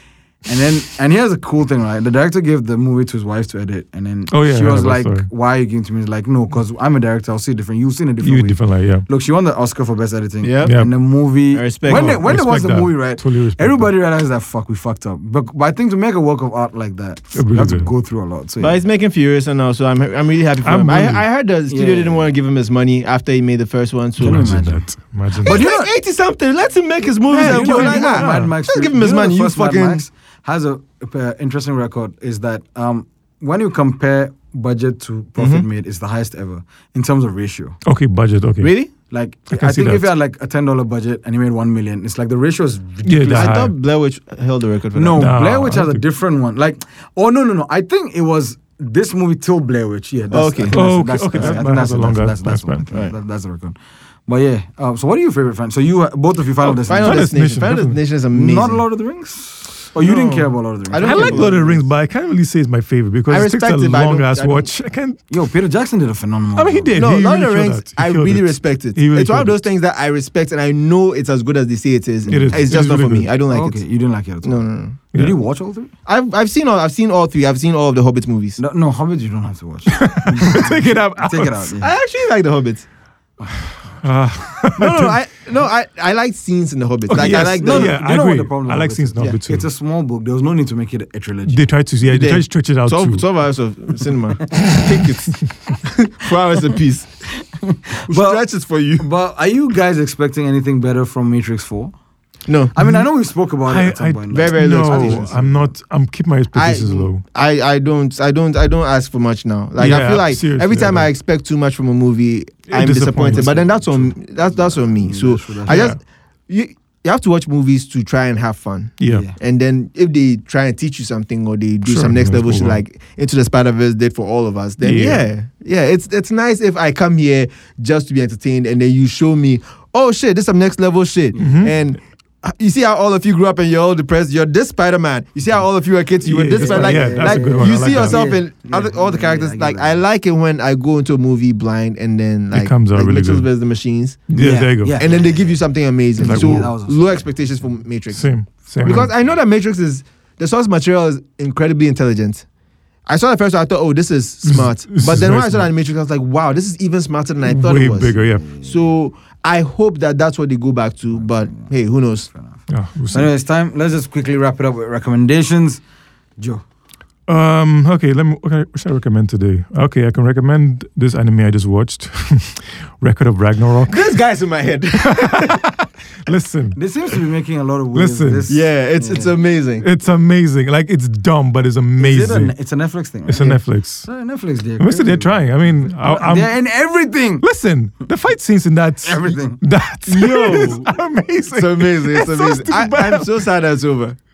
And then, and here's a cool thing, right? The director gave the movie to his wife to edit, and then Oh, yeah, she I was heard like, that story. "Why are you giving to me?" He's like, "No, because I'm a director. I'll see it different. You've seen it different You way." different, like yeah. Look, she won the Oscar for best editing. Yeah. Yeah. and the movie. I respect when that. they, when there was Respect the that. movie, right? Totally respect Everybody realized that fuck, we fucked up. But, but I think to make a work of art like that, It really you have to did. go through a lot. So But yeah. he's making Furious and now, so I'm I'm really happy for I'm him. really- I, I heard the studio Yeah. didn't want to give him his money after he made the first one. So That. Can you Imagine, imagine? that. Imagine But that. he's you know- like 80 something. Let him make his movies. Yeah, and you know, why like, not? ah, Mad Max Let's Fury- give him his you know money. You The first Mad fucking. Max has a uh, interesting record. Is that um, when you compare budget to profit Mm-hmm. made, it's the highest ever in terms of ratio. okay, budget. Okay. Really? Like I I, can see think that. if you had like a ten dollar budget and you made one million, it's like the ratio is Yeah, ridiculous. the I high. thought Blair Witch held the record for no, that. Nah, Blair Witch I has a think- different one. Like oh no no no, I think it was this movie till Blair Witch. Yeah, that's, Okay. I think Oh, that's, okay, okay, that's, that I think has that's a it, longer- that's, that's, that's, that's one. fine. I think that- that's the record. But yeah, um, so what are your favorite fans? So you uh, both of you final Oh, Destination. Final Destination. Destination, Final definitely. Destination is amazing. Not Lord of the Rings? Oh, you didn't No. care about Lord of the Rings. I don't I care like about Lord of the that. Rings, but I can't really say it's my favorite because I it takes a respect it, but I long don't- I ass don't- watch. I can't. Yo, Peter Jackson did a phenomenal. I mean, he job. did. No, he Lord really of the killed Rings, that. He I killed really it. respect it. He really it's one of killed those things that I respect and I know it's as good as they say it is. It is. It's It just is not for really me. good. I don't like Oh, okay, it. you didn't like it at all. No, no, no. Did Yeah. you watch all three? I've I've seen all I've seen all three. I've seen all of the Hobbits movies. No, no Hobbit, you don't have to watch. Take Take it out. it out. yeah. I actually like the Hobbits. Ah, No, no, no, I no, I I like scenes in the Hobbits. okay, like yes. I like the no, no, yeah, you I know what agree. the problem I with like it scenes is? number Yeah, too. It's a small book. There was no need to make it a trilogy. they try to yeah, they They- try to stretch it out 12, too. 12 hours of cinema. Take it. Four hours apiece. Well- Stretch it for you. But are you guys expecting anything better from Matrix Four? No. I mean, I know we spoke about it I, at some I, point. Very, very low no, expectations. I'm not. I'm keep my I, expectations low. I I don't I don't I don't ask for much now. Like I Yeah, feel like seriously, every time I I, don't. expect too much from a movie, I'm disappointed. disappoints But me. Mm, then that's on that's that's on me. So That's true, that's I true. just you you have to watch movies to try and have fun. Yeah, Yeah. And then if they try and teach you something or they do Sure, some next let's level go shit on. like Into the Spider Verse did for all of us, then Yeah. yeah. yeah, it's it's nice if I come here just to be entertained and then you show me, oh shit, this some next level shit, Mm-hmm. and. uh, You see how all of you grew up and you're all depressed. You're this Spider Man. You see how all of you are kids. You were Yeah, this this Spider. Like, one- yeah, that's a like, good one. you I like see that. yourself in Yeah. other, all the Yeah, characters. I get like that. I like it when I go into a movie blind and then like comes out like really Mitchell's good. versus the Machines, yeah, Yeah, There you go. yeah. and then they give you something amazing. Like, so whoa. That was awesome. low expectations for Matrix. Same, same. Because I know that Matrix is the source material is incredibly intelligent. I saw the first one, I thought, oh, this is is- smart. this but is then when very I saw that in Matrix, I was like, wow, this is even smarter than I thought way it was. Mm. bigger. Yeah. So I hope that that's what they go back to. But hey, who knows? Ah, we'll see. So anyway, it's time. Let's just quickly wrap it up with recommendations. Joe, Um. Okay. Let me. Okay, what should I recommend today? Okay, I can recommend this anime I just watched, Record of Ragnarok. This guy's in my head. Listen, this seems to be making a lot of waves. Listen. this, yeah, it's it's amazing. it's amazing. Like it's dumb, but it's Is it amazing. a, it's a Netflix thing. Right? It's on Netflix. So Netflix, they're, Mister, they're crazy. trying. I mean, I, Oh, I'm. they're in everything. Listen, the fight scenes in that Everything. that Yo. is amazing. It's amazing. It's so amazing. I, stupid. I'm so sad that's over.